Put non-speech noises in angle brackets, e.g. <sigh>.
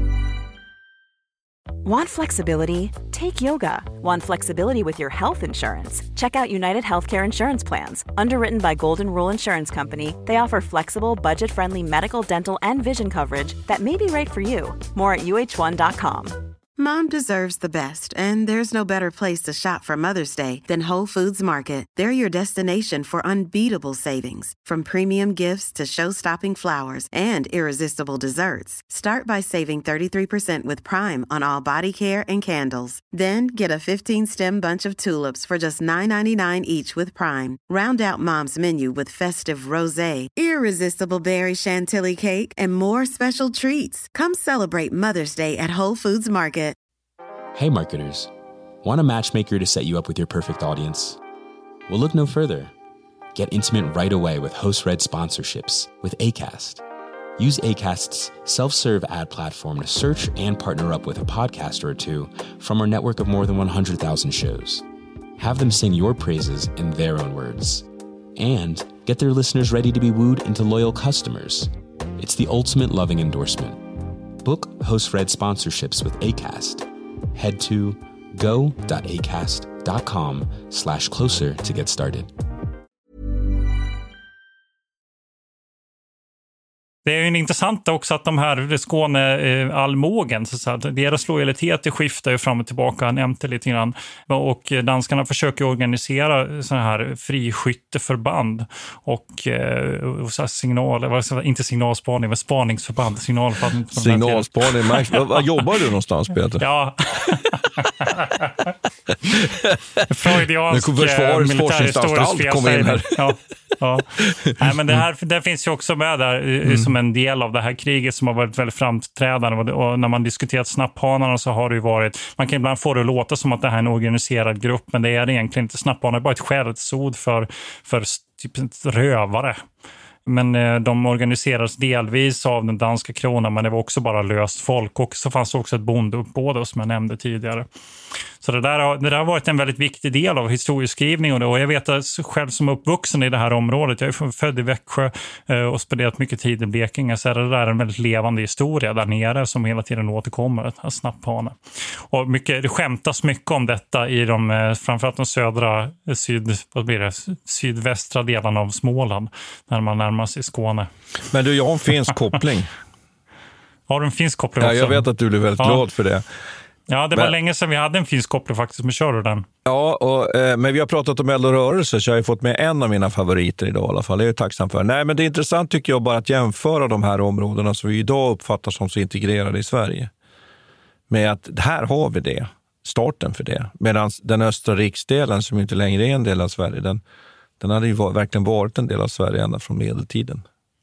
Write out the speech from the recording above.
Want flexibility? Take yoga. Want flexibility with your health insurance? Check out United Healthcare Insurance Plans. Underwritten by Golden Rule Insurance Company, they offer flexible, budget friendly medical, dental, and vision coverage that may be right for you. More at uh1.com. Mom deserves the best, and there's no better place to shop for Mother's Day than Whole Foods Market. They're your destination for unbeatable savings, from premium gifts to show-stopping flowers and irresistible desserts. Start by saving 33% with Prime on all body care and candles. Then get a 15-stem bunch of tulips for just $9.99 each with Prime. Round out Mom's menu with festive rosé, irresistible berry chantilly cake, and more special treats. Come celebrate Mother's Day at Whole Foods Market. Hey, marketers. Want a matchmaker to set you up with your perfect audience? Well, look no further. Get intimate right away with host read sponsorships with ACAST. Use ACAST's self serve ad platform to search and partner up with a podcaster or two from our network of more than 100,000 shows. Have them sing your praises in their own words. And get their listeners ready to be wooed into loyal customers. It's the ultimate loving endorsement. Book host read sponsorships with ACAST head to go.acast.com slash closer to get started. Det är ju intressant också att de här Skåne-allmogen, eh, deras lojalitet skiftar ju fram och tillbaka, jag nämnde lite grann. Och danskarna försöker organisera sådana här friskytteförband och, eh, och så signaler, inte signalspaning, men spaningsförband. Signalspaning, <laughs> var jobbar du någonstans Peter? Ja. <laughs> Freudiansk militärhistorisk felsägning. Ja, ja. Nej, men det här det finns ju också med där mm. som en del av det här kriget som har varit väldigt framträdande. Och när man diskuterat snapphanarna så har det ju varit, man kan ibland få det att låta som att det här är en organiserad grupp, men det är det egentligen inte. Snapphanar är bara ett skällsord för, för typ rövare. Men eh, de organiserades delvis av den danska kronan, men det var också bara löst folk. Och så fanns det också ett bondeuppbåd som jag nämnde tidigare. Så det där, har, det där har varit en väldigt viktig del av historieskrivning och, det, och jag vet att själv som uppvuxen i det här området, jag är född i Växjö eh, och spenderat mycket tid i Blekinge, så är det där en väldigt levande historia där nere som hela tiden återkommer, snapphane. Och mycket, det skämtas mycket om detta i de, eh, framförallt de södra, eh, syd, vad blir det, sydvästra delarna av Småland, när man närmar sig Skåne. Men du, jag har en finsk koppling. <laughs> Har du en finsk koppling också? Ja, jag vet att du blir väldigt ja. glad för det. Ja, det var men, länge sedan vi hade en finsk koppling faktiskt, du den? Ja, och, eh, men vi har pratat om eld och rörelse, så jag har fått med en av mina favoriter idag i alla fall. Det är jag tacksam för. Nej, men det är intressant tycker jag bara att jämföra de här områdena som vi idag uppfattar som så integrerade i Sverige. Med att här har vi det, starten för det. Medan den östra riksdelen, som inte längre är en del av Sverige, den, den hade ju verkligen varit en del av Sverige ända från medeltiden.